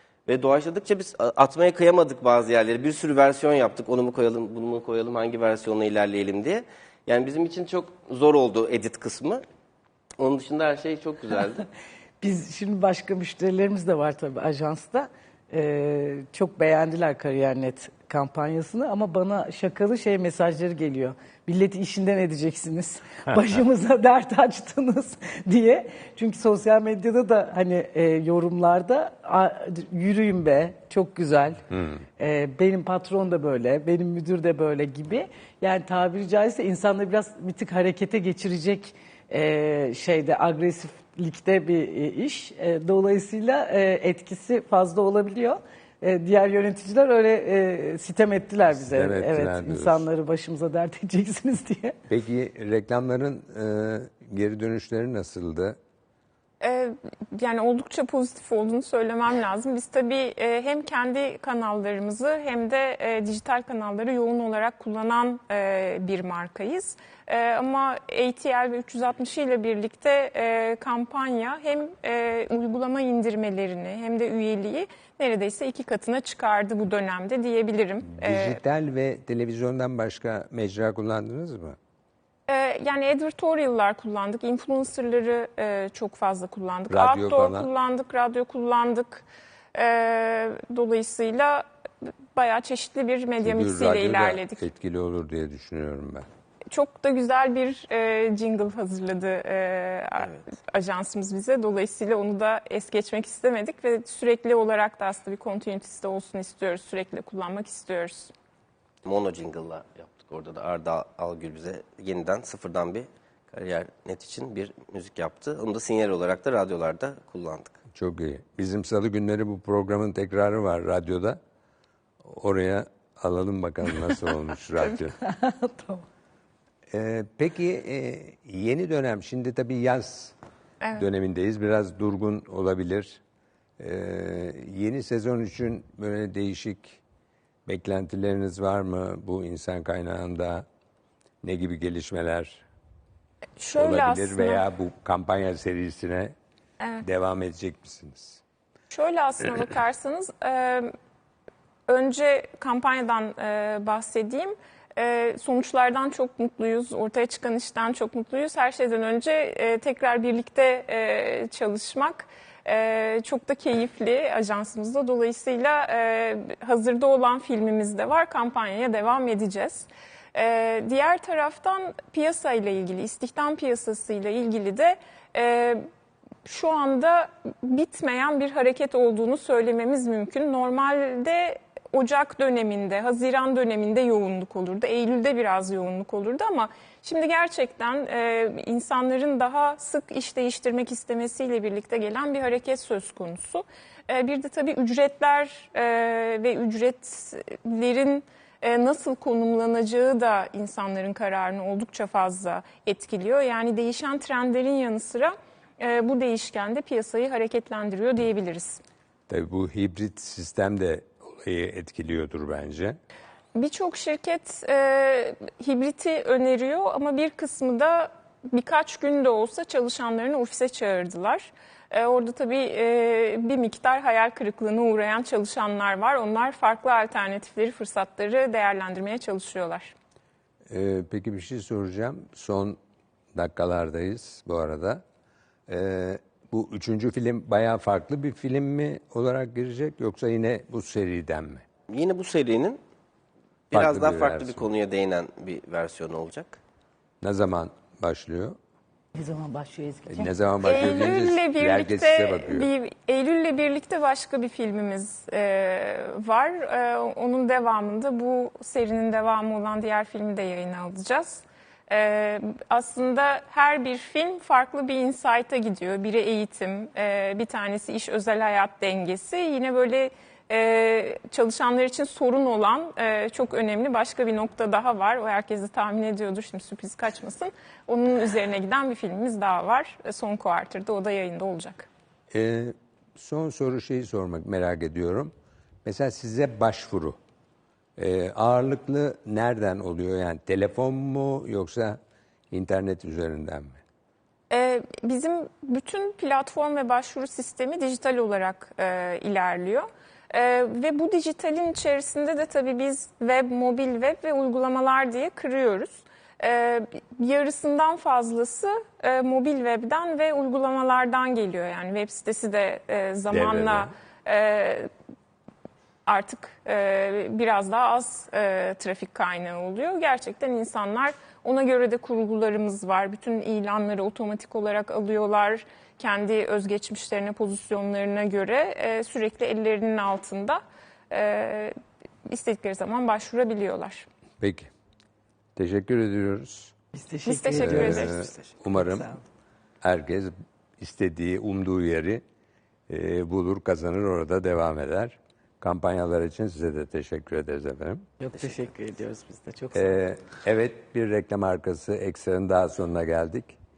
Ve doğaçladıkça biz atmaya kıyamadık bazı yerleri. Bir sürü versiyon yaptık. Onu mu koyalım, bunu mu koyalım, hangi versiyonla ilerleyelim diye. Yani bizim için çok zor oldu edit kısmı. Onun dışında her şey çok güzeldi. Biz şimdi başka müşterilerimiz de var tabii ajansta. Ee, çok beğendiler Kariyer.net kampanyasını ama bana şakalı şey mesajları geliyor. Milleti işinden edeceksiniz. Başımıza dert açtınız diye. Çünkü sosyal medyada da hani e, yorumlarda "A, yürüyün be çok güzel. E, benim patron da böyle, benim müdür de böyle gibi. Yani tabiri caizse insanları biraz bir tık harekete geçirecek e, şeyde agresif ligde bir e, iş. E, Dolayısıyla e, etkisi fazla olabiliyor. Diğer yöneticiler öyle sitem ettiler bize. Sitem ettiler evet, diyorsun. insanları başımıza dert edeceksiniz diye. Peki reklamların geri dönüşleri nasıldı? Ee, yani oldukça pozitif olduğunu söylemem lazım. Biz tabii e, hem kendi kanallarımızı hem de e, dijital kanalları yoğun olarak kullanan e, bir markayız. E, ama ATL ve 360 ile birlikte e, kampanya hem e, uygulama indirmelerini hem de üyeliği neredeyse iki katına çıkardı bu dönemde diyebilirim. E, Dijital ve televizyondan başka mecra kullandınız mı? Ee, yani advertorial'lar kullandık, influencer'ları e, çok fazla kullandık. Radyo Outdoor falan. kullandık, radyo kullandık. Ee, dolayısıyla bayağı çeşitli bir medya Çünkü mixiyle radyo da ilerledik. etkili olur diye düşünüyorum ben. Çok da güzel bir e, jingle hazırladı e, a- ajansımız bize. Dolayısıyla onu da es geçmek istemedik ve sürekli olarak da aslında bir continuity'si de olsun istiyoruz. Sürekli kullanmak istiyoruz. Mono jingle'la yaptık. Orada da Arda Algül bize yeniden sıfırdan bir kariyer net için bir müzik yaptı. Onu da sinyal olarak da radyolarda kullandık. Çok iyi. Bizim salı günleri bu programın tekrarı var radyoda. Oraya alalım bakalım nasıl olmuş radyo. tamam. Ee, peki e, yeni dönem şimdi tabii yaz dönemindeyiz. Biraz durgun olabilir. Ee, yeni sezon için böyle değişik beklentileriniz var mı bu insan kaynağında? Ne gibi gelişmeler Şöyle olabilir aslında. veya bu kampanya serisine devam edecek misiniz? Şöyle aslına bakarsanız e, önce kampanyadan e, bahsedeyim. E, sonuçlardan çok mutluyuz, ortaya çıkan işten çok mutluyuz. Her şeyden önce e, tekrar birlikte e, çalışmak e, çok da keyifli ajansımızda. Dolayısıyla e, hazırda olan filmimiz de var, kampanyaya devam edeceğiz. E, diğer taraftan piyasa ile ilgili, istihdam piyasası ile ilgili de e, şu anda bitmeyen bir hareket olduğunu söylememiz mümkün. Normalde Ocak döneminde, Haziran döneminde yoğunluk olurdu. Eylül'de biraz yoğunluk olurdu ama şimdi gerçekten e, insanların daha sık iş değiştirmek istemesiyle birlikte gelen bir hareket söz konusu. E, bir de tabii ücretler e, ve ücretlerin e, nasıl konumlanacağı da insanların kararını oldukça fazla etkiliyor. Yani değişen trendlerin yanı sıra e, bu değişken de piyasayı hareketlendiriyor diyebiliriz. Tabii bu hibrit sistem de etkiliyordur bence. Birçok şirket e, hibriti öneriyor ama bir kısmı da birkaç gün de olsa çalışanlarını ofise çağırdılar. E, orada tabii e, bir miktar hayal kırıklığına uğrayan çalışanlar var. Onlar farklı alternatifleri, fırsatları değerlendirmeye çalışıyorlar. Ee, peki bir şey soracağım. Son dakikalardayız bu arada. Ee, bu üçüncü film bayağı farklı bir film mi olarak girecek yoksa yine bu seriden mi? Yine bu serinin biraz Farklı daha bir farklı bir versiyon. konuya değinen bir versiyonu olacak. Ne zaman başlıyor? Ne zaman başlıyor Ezgi'ciğim? Ne zaman başlıyor Eylül'le birlikte bir Eylül'le birlikte başka bir filmimiz e, var. E, onun devamında bu serinin devamı olan diğer filmi de yayına alacağız. E, aslında her bir film farklı bir insight'a gidiyor. Biri eğitim, e, bir tanesi iş özel hayat dengesi. Yine böyle e, çalışanlar için sorun olan e, çok önemli başka bir nokta daha var. O herkes de tahmin ediyordur şimdi sürpriz kaçmasın. Onun üzerine giden bir filmimiz daha var. E, Son quarter'da o da yayında olacak. Ee, son soru şeyi sormak merak ediyorum. Mesela size başvuru ee, ağırlıklı nereden oluyor? Yani telefon mu yoksa internet üzerinden mi? Ee, bizim bütün platform ve başvuru sistemi dijital olarak e, ilerliyor. E, ve bu dijitalin içerisinde de tabii biz web, mobil web ve uygulamalar diye kırıyoruz. E, yarısından fazlası e, mobil webden ve uygulamalardan geliyor. Yani web sitesi de e, zamanla e, artık e, biraz daha az e, trafik kaynağı oluyor. Gerçekten insanlar ona göre de kurgularımız var. Bütün ilanları otomatik olarak alıyorlar. Kendi özgeçmişlerine, pozisyonlarına göre e, sürekli ellerinin altında e, istedikleri zaman başvurabiliyorlar. Peki. Teşekkür ediyoruz. Biz teşekkür, Biz teşekkür ederiz. Umarım Sağ olun. herkes istediği, umduğu yeri e, bulur, kazanır, orada devam eder. Kampanyalar için size de teşekkür ederiz efendim. Çok teşekkür ediyoruz biz de. Çok sağ olun. Ee, evet, bir reklam arkası ekstranın daha sonuna geldik.